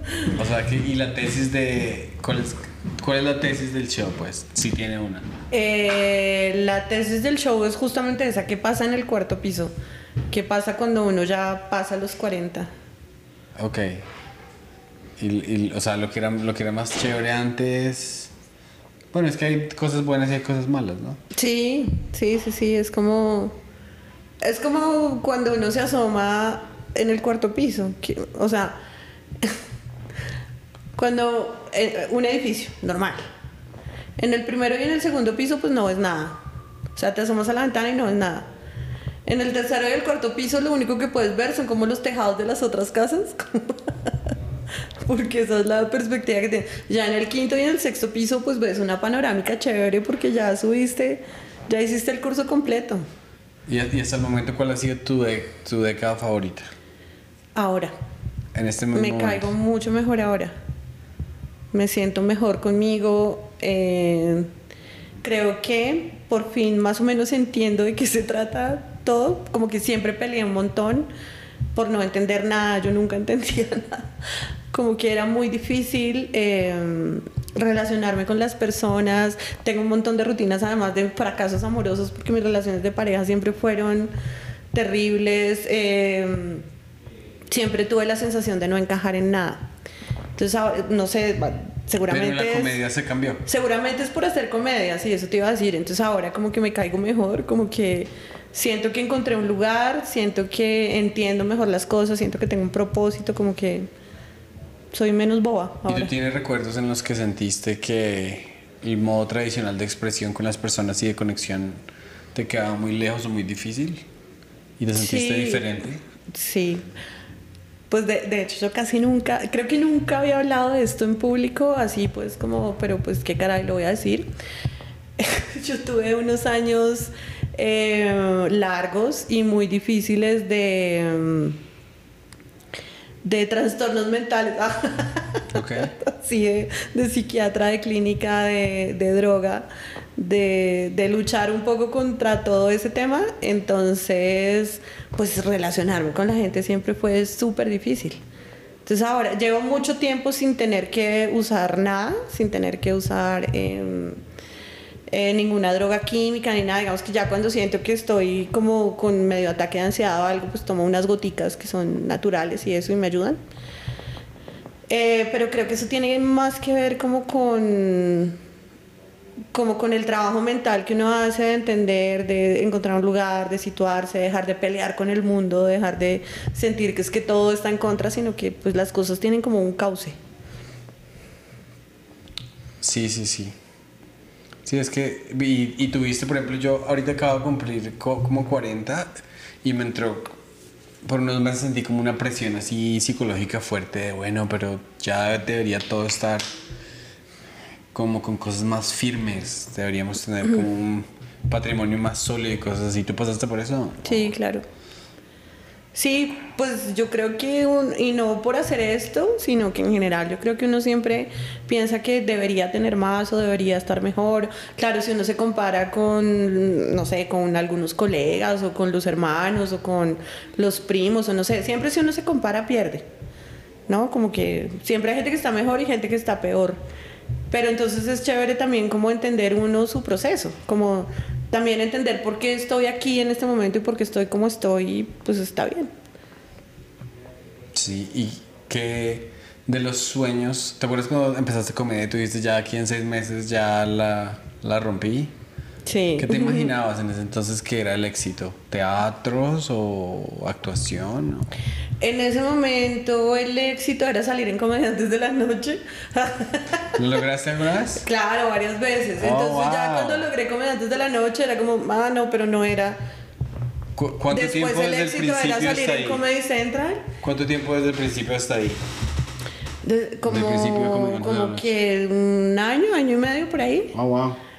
O sea, que, y la tesis de... ¿cuál es, ¿Cuál es la tesis del show, pues? Si tiene una. Eh, la tesis del show es justamente esa, ¿qué pasa en el cuarto piso? ¿Qué pasa cuando uno ya pasa los 40? Ok. Y, y, o sea, lo que, era, lo que era más chévere antes... Bueno, es que hay cosas buenas y hay cosas malas, ¿no? Sí, sí, sí, sí, es como... Es como cuando uno se asoma en el cuarto piso, o sea, cuando eh, un edificio normal, en el primero y en el segundo piso pues no ves nada, o sea, te asomas a la ventana y no ves nada. En el tercero y el cuarto piso lo único que puedes ver son como los tejados de las otras casas. porque esa es la perspectiva que tienes. Ya en el quinto y en el sexto piso pues ves una panorámica chévere porque ya subiste, ya hiciste el curso completo. Y, y hasta el momento, ¿cuál ha sido tu, de- tu década favorita? Ahora, En este mismo me momento. caigo mucho mejor ahora. Me siento mejor conmigo. eh, creo que por fin más o menos entiendo de qué se trata todo. Como que siempre peleé un montón por no entender nada. Yo nunca entendía nada. Como que era muy difícil eh, relacionarme con las personas. Tengo un montón de rutinas además de fracasos amorosos porque mis relaciones de pareja siempre fueron terribles. eh, siempre tuve la sensación de no encajar en nada. Entonces, no sé, seguramente Pero la es- comedia se cambió. Seguramente es por hacer comedia, sí, eso te iba a decir. Entonces ahora como que me caigo mejor, como que siento que encontré un lugar, siento que entiendo mejor las cosas, siento que tengo un propósito, como que soy menos boba ¿Y tú ahora. tienes recuerdos en los que sentiste que el modo tradicional de expresión con las personas y de conexión te quedaba muy lejos o muy difícil? ¿Y te sentiste Sí. diferente? Sí. Pues de, de hecho yo casi nunca, creo que nunca había hablado de esto en público, así pues como, pero pues qué caray lo voy a decir. yo tuve unos años eh, largos y muy difíciles de, de trastornos mentales. Ok. sí, de, de psiquiatra, de clínica, de, de droga, de, de luchar un poco contra todo ese tema. Entonces, pues relacionarme con la gente siempre fue súper difícil. Entonces ahora llevo mucho tiempo sin tener que usar nada, sin tener que usar em, eh, ninguna droga química ni nada. Digamos que ya cuando siento que estoy como con medio ataque de ansiedad o algo, pues tomo unas goticas que son naturales y eso y me ayudan. Eh, pero creo que eso tiene más que ver como con como con el trabajo mental que uno hace de entender, de encontrar un lugar, de situarse, dejar de pelear con el mundo, dejar de sentir que es que todo está en contra, sino que pues las cosas tienen como un cauce. Sí, sí, sí. Sí, es que, y, y tuviste, por ejemplo, yo ahorita acabo de cumplir co- como 40 y me entró, por unos meses sentí como una presión así psicológica fuerte de, bueno, pero ya debería todo estar como con cosas más firmes, deberíamos tener como un patrimonio más sólido y cosas así. ¿Tú pasaste por eso? Sí, claro. Sí, pues yo creo que, un- y no por hacer esto, sino que en general yo creo que uno siempre piensa que debería tener más o debería estar mejor. Claro, si uno se compara con, no sé, con algunos colegas o con los hermanos o con los primos o no sé, siempre si uno se compara pierde, ¿no? Como que siempre hay gente que está mejor y gente que está peor. Pero entonces es chévere también como entender uno su proceso, como también entender por qué estoy aquí en este momento y por qué estoy como estoy, pues está bien. Sí, y que de los sueños, ¿te acuerdas cuando empezaste comedia y tú dijiste ya aquí en seis meses ya la, la rompí? Sí. ¿Qué te imaginabas en ese entonces que era el éxito? ¿Teatros o actuación? En ese momento el éxito era salir en Comediantes de la Noche. ¿Lo lograste alguna vez? claro, varias veces. Oh, Entonces ya cuando logré Comediantes de la Noche era como, ah, no, pero no era. ¿Cu- ¿Cuánto Después tiempo el desde el éxito era principio salir hasta en? Comedy Central. ¿Cuánto tiempo desde el principio hasta ahí? De- como como que un año, año y medio por ahí. Oh, wow.